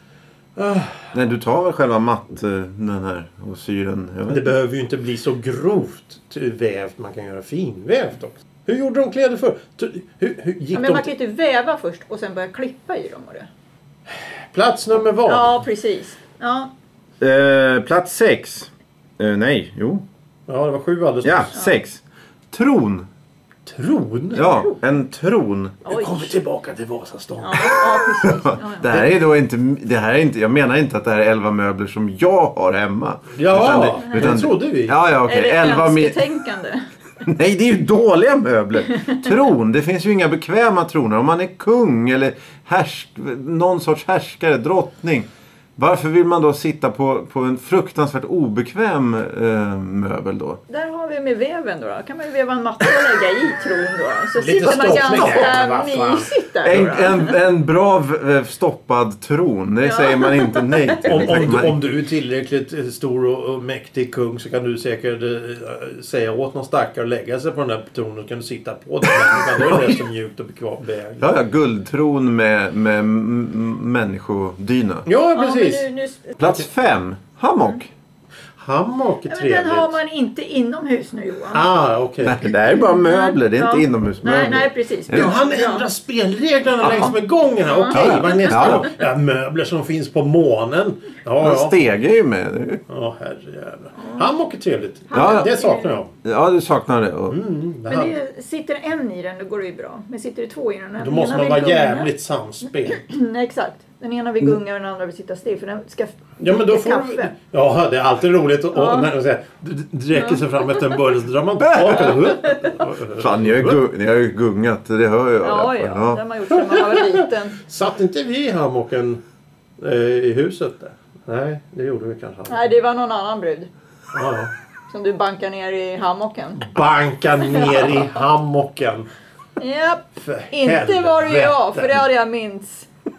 Ah, Nej du tar väl själva matt eh, den här och syr den. Jag men det vet. behöver ju inte bli så grovt ty- vävt. Man kan göra finvävt också. Hur gjorde de kläder för? Hur, hur, gick Ja, men de man till kan ju inte väva först och sen börja klippa i dem. Och det. plats nummer vad? Ja, precis. Ja. Eh, plats sex. Eh, nej, jo. Ja, det var sju alldeles Ja, nyss. sex. Tron. Tron? Ja, en tron. Nu Oj. kommer vi tillbaka till Vasastan. Ja, ja, precis. Ja, Det ja. här är då inte, det här är inte, jag menar inte att det här är 11 möbler som jag har hemma. Ja, det, det trodde vi. Ja, ja, okej. Är det 11 mi- önsketänkande? Nej, det är ju dåliga möbler. Tron, det finns ju inga bekväma troner. Om man är kung eller härsk, någon sorts härskare, drottning. Varför vill man då sitta på, på en fruktansvärt obekväm eh, möbel då? Där har vi med veven då. då. kan man ju veva en matta och lägga i tron då. då. Så Lite sitter man stoppning där, ganska vad fan. mysigt där. En, Då, då. en, en bra v- stoppad tron, det säger man inte nej till. Om, om, Man- du, om du är tillräckligt eh, stor och, och mäktig kung så kan du säkert eh, säga åt någon stackare att lägga sig på den där tronen så kan du sitta på den. Men Då är det rätt så mjukt och bekvämt. Ja, ja, guldtron med, med m- m- människodyna. Ja, Ja, men precis. nu, nu... Plats fem, Mm. hammock. Hammock är Ja, men den har trevligt. man inte inomhus nu Johan. Ah, okej. Nej, det där är bara möbler, det är Ja. inte inomhusmöbler. Nej, nej precis. Ja, Bra, han bra. ändrar spelreglerna längs med gången. här. Okej, Ja. vad är nästa Ja. gång? Ja, möbler som finns på månen. Man Ja, ja. stegar ju med. Det är ju- Ja, herrejävlar. Hammock är trevligt. Ja. Det saknar jag. Ja, du saknar det. Och, Mm, det Men det här- är, sitter en i den då går det ju bra. Men sitter det två i den den Då måste ena man vill vara gunga. jävligt samspel. Nej, exakt. Den ena vill gunga och den andra vill sitta still för den ska Ja, men då dricka får kaffe. Ja, det är alltid roligt att Ja. och när de säger, d- d- dräcker sig fram efter en burgare så drar man tillbaka. fan, jag har ju gu- jag har ju gungat, det hör jag. i alla Ja, fall. ja. Det har man gjort sedan man var liten. Satt inte vi i hammocken eh, i huset där? Nej, det gjorde vi kanske aldrig. Nej, det var någon annan brud Ja. som du bankar ner i hammocken. Banka ner i hammocken. Japp. För Inte var det jag, för det helvete. hade jag minns.